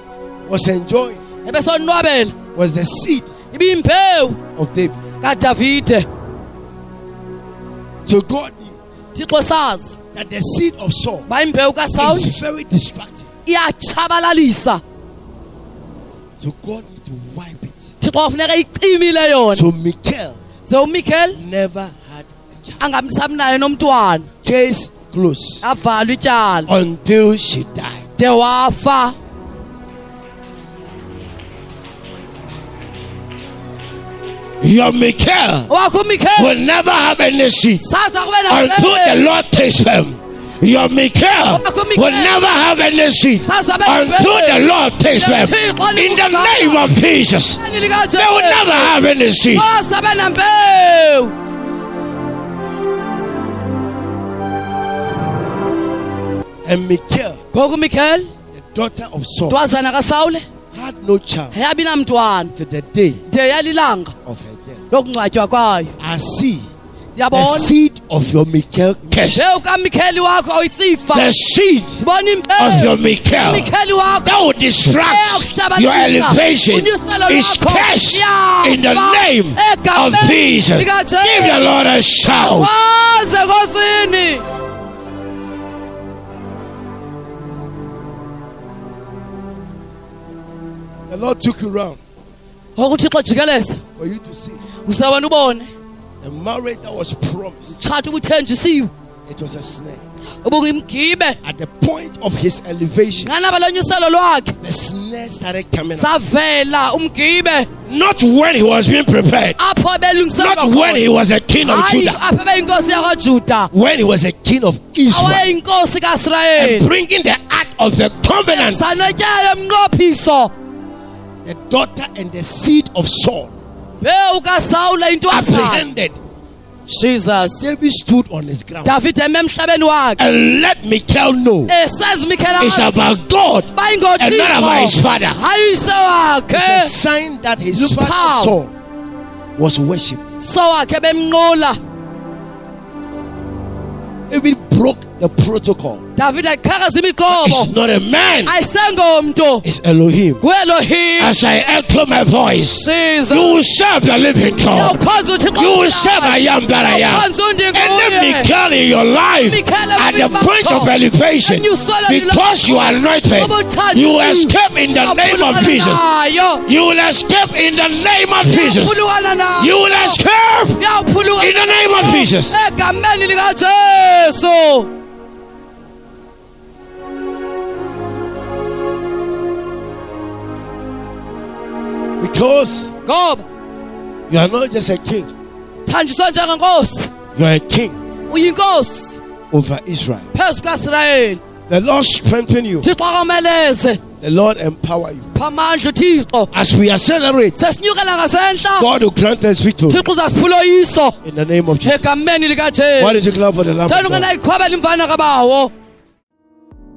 was enjoying ebesonwabela was the seed ibiyimpewu of David. kadavide So God knew thixo sazi that the seed of Saul uba impewu kasawuli is very destructive. iyatshabalalisa So God need to wipe it. thixo wafuneka iyicimile yona So Michael ze umikhel never had a child. angamsamnayo nomntwana Case closed avalwa ityala until she died. de wafa Your Michael owakho umikhel will never have any seed saza kube until the Lord takes them. Your Michael will never have any seed until the Lord takes them. In the name of Jesus, they will never have any seed. osabe nampewu And Michael, ngoku umikhel the daughter of Saul, ntwazana kasawule had no child yabi namntwana to the day de yalilanga of her death. lokungcwatywa kwayo I see the ndiyabona seed of your Michael curse. mpewu kamikheli wakho The awuyisifa seed ndibona of your impewu Michael umikheli wakho that will distract your elevation is cursed in the name of Jesus. Give the Lord a shout. kwaze nkosini The Lord took you round ngoku uthixo jikeleza for you to see usawena ubone the marriage that was promised. tshathi ubuthenjisiwe It was a snare. ubungimgibe At the point of his elevation, nganaba lonyuselo lwakhe the snare started coming up. savela umgibe Not when he was being prepared. apho belungiselelwa Not when khona he was a king of hayi Judah. apho beyinkosi yakwajuda When he was a king of Israel. awayeyinkosi And kaisrayeli bringing the ark of the covenant, zanetyayo emnqophiso the daughter and the seed of Saul mbewu kasawula intwazana apprehended. jesus David stood on his ground. davide eme emhlabeni wakhe and let Michael know esazi it's mikhela about God and not about his bayingothixo father. hayi uyise It's a wakhe sign that his Look father how- Saul was worshipped. so wakhe bemnqula David broke the protocol. davide aqhakaza imiqobo It's not a man, ayisengomntu it's Elohim. nguelohim As I echo my voice, you siza will serve the living God. ukhonza You will serve I am that I am. ukhonza And then undinguye Michael in your life at the point of elevation, because you are anointed, you will escape in the name of Jesus. nayo You will escape in the name of Jesus. phulukana nayo You will escape Uyaphulukana in the name of Jesus. egameni likajesu Because ngoba you are not just a king, thanjiswa njengenkosi you are a king uyinkosi over Israel. phezu kwasirayeli The Lord strengthen you thixo akomeleze The Lord empower you. phamandla uthixo As we accelerate, sesinyukela ngasentla God will grant us victory thixo uzasifuloyiso in the name of Jesus. egameni Why don't you likajesu clap for the Lamb? thanda of God? ungenayiqhwabela imfana kabawo